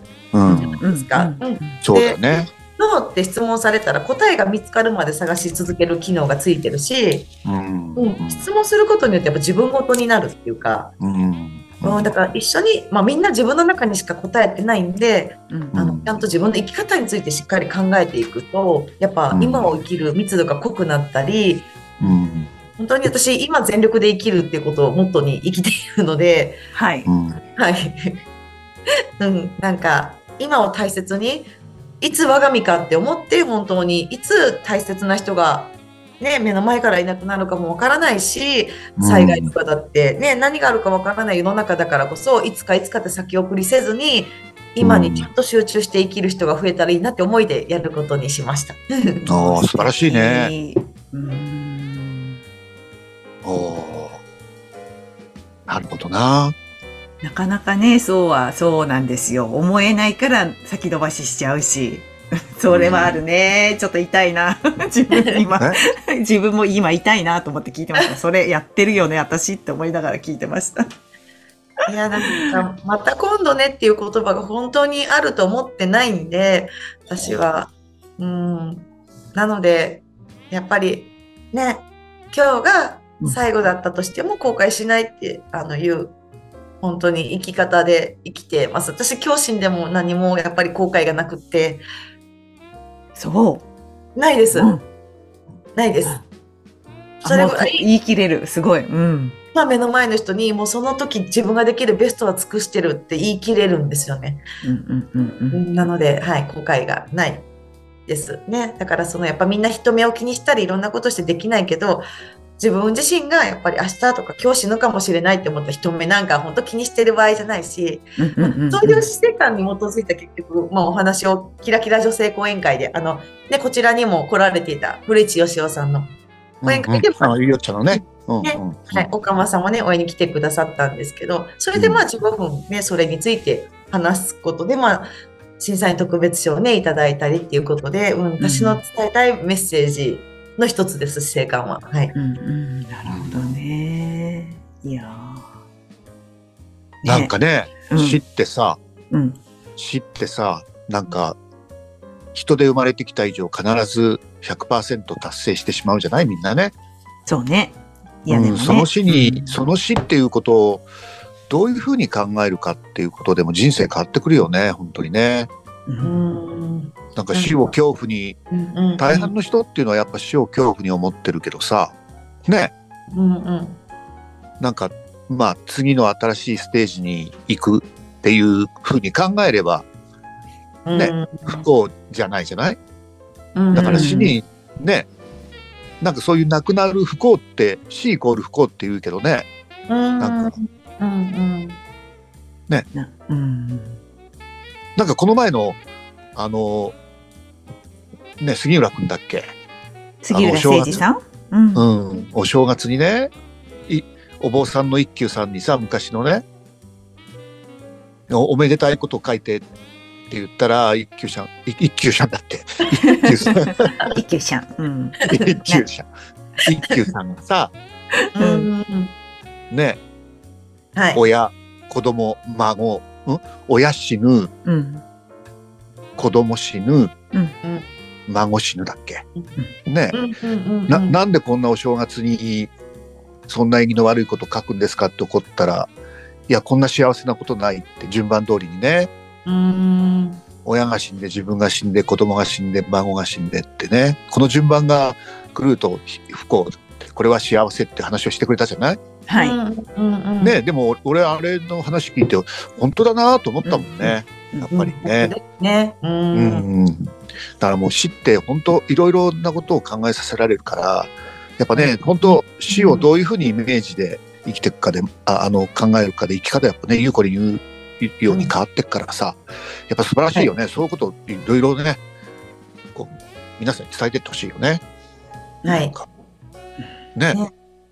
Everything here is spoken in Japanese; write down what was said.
うん。うん、んですか、うんそうだよね。脳って質問されたら答えが見つかるまで探し続ける機能がついてるし、うん。うん、質問することによってやっぱ自分ごとになるっていうか、うん。うん、だから一緒に、まあ、みんな自分の中にしか答えてないんでうんあうのんちゃんと自分の生き方についてしっかり考えていくとやっぱうん今を生きる密度が濃くなったりうん。本当に私今全力で生きるっていうことをモットーに生きているので。はい。うん。はい。うん、なんか今を大切にいつ我が身かって思って本当にいつ大切な人がね目の前からいなくなるかもわからないし災害とかだってね、何があるかわからない世の中だからこそいつかいつかって先送りせずに今にちゃんと集中して生きる人が増えたらいいなって思いでやることにしました。ああ、素晴らしいね。うんおお。なるほどな。なかなかね、そうは、そうなんですよ。思えないから先延ばししちゃうし。 それはあるね。ちょっと痛いな。 自分今、自分も今痛いなと思って聞いてました。それやってるよね、私って思いながら聞いてました。いや、なんか、また今度ねっていう言葉が本当にあると思ってないんで、私は。うん。なので、やっぱり、ね、今日が最後だったとしても後悔しないって、あの、いう、本当に生き方で生きてます。私、教師でも何もやっぱり後悔がなくって、そないですう。。うんないです。そあれもうぐらい言い切れる。すごい。うん。今目の前の人に、もうその時自分ができるベストは尽くしてるって言い切れるんですよね。うんうんうんうん。なので、はい、後悔がないですね。だからそのやっぱみんな人目を気にしたりいろんなことしてできないけど自分自身がやっぱり明日とか今日死ぬかもしれないって思った人目なんか本当気にしてる場合じゃないし、うんうんうんうんそういう死生観に基づいた結局、まあ、お話をキラキラ女性講演会であの、ね、こちらにも来られていた古市義雄さんのあ、いいよっちゃのね。うん。はい、岡間さんもね、応援に来てくださったんですけど、それでまあ15分ね、それについて話すことで、まあ、震災特別賞をね、いただいたりっていうことで、うん、私の伝えたいメッセージの一つです、生還は。はい。うんうん。なるほどね。いやーなん、かね、ね死ってさ、うんうん死ってさ、なんか、人で生まれてきた以上必ず100%達成してしまうじゃないみんなね。そうね。いやでもうん、ね。その死うにん、その死っていうことをどういうふうに考えるかっていうことでも人生変わってくるよね、本当にね。ううんん。なんか死を恐怖に、うん。大半の人っていうのはやっぱ死を恐怖に思ってるけどさ、ね、うんうん。なんか、まあ次の新しいステージに行くっていうふうに考えればうん。ね不幸じゃないじゃないうん。だからし死にね、なんかそういうなくなる不幸って死イコール不幸って言うけどね、うん。なんかうんなうんなんかこの前の、あの、ね、杉浦くんだっけ杉浦誠二さんうんう。ん、お正月にね、いお坊さんの一休さんにさ、昔のね、おおめでたいことを書いてって言ったら、一休さん、い一休さんだって、一休さん、一休ちゃん。うん。一休さん、一休さんがさ、うん。うんうん。ね、はい。親、子供、孫、ん親死ぬ、うん。子供死ぬ、うん孫死ぬだっけ、ね、うんうんななんでこんなお正月にそんな縁起の悪いこと書くんですかって怒ったらいやこんな幸せなことないって順番通りにねうん。お親が死んで自分が死んで子供が死んで孫が死んでってねこの順番が狂うと不幸これは幸せって話をしてくれたじゃない、はい。うんうんうん、ねでも俺あれの話聞いて本当だなと思ったもんね、うんやっぱりね。ね。う。うんんだからもう死って本当いろいろなことを考えさせられるからやっぱね本当死をどういうふうにイメージで生きていくかでああの考えるかで生き方やっぱねゆうこりん言う言うように変わっていくからさやっぱ素晴らしいよね、そういうことをいろいろねこう皆さんに伝えていってほしいよね。はい。ねね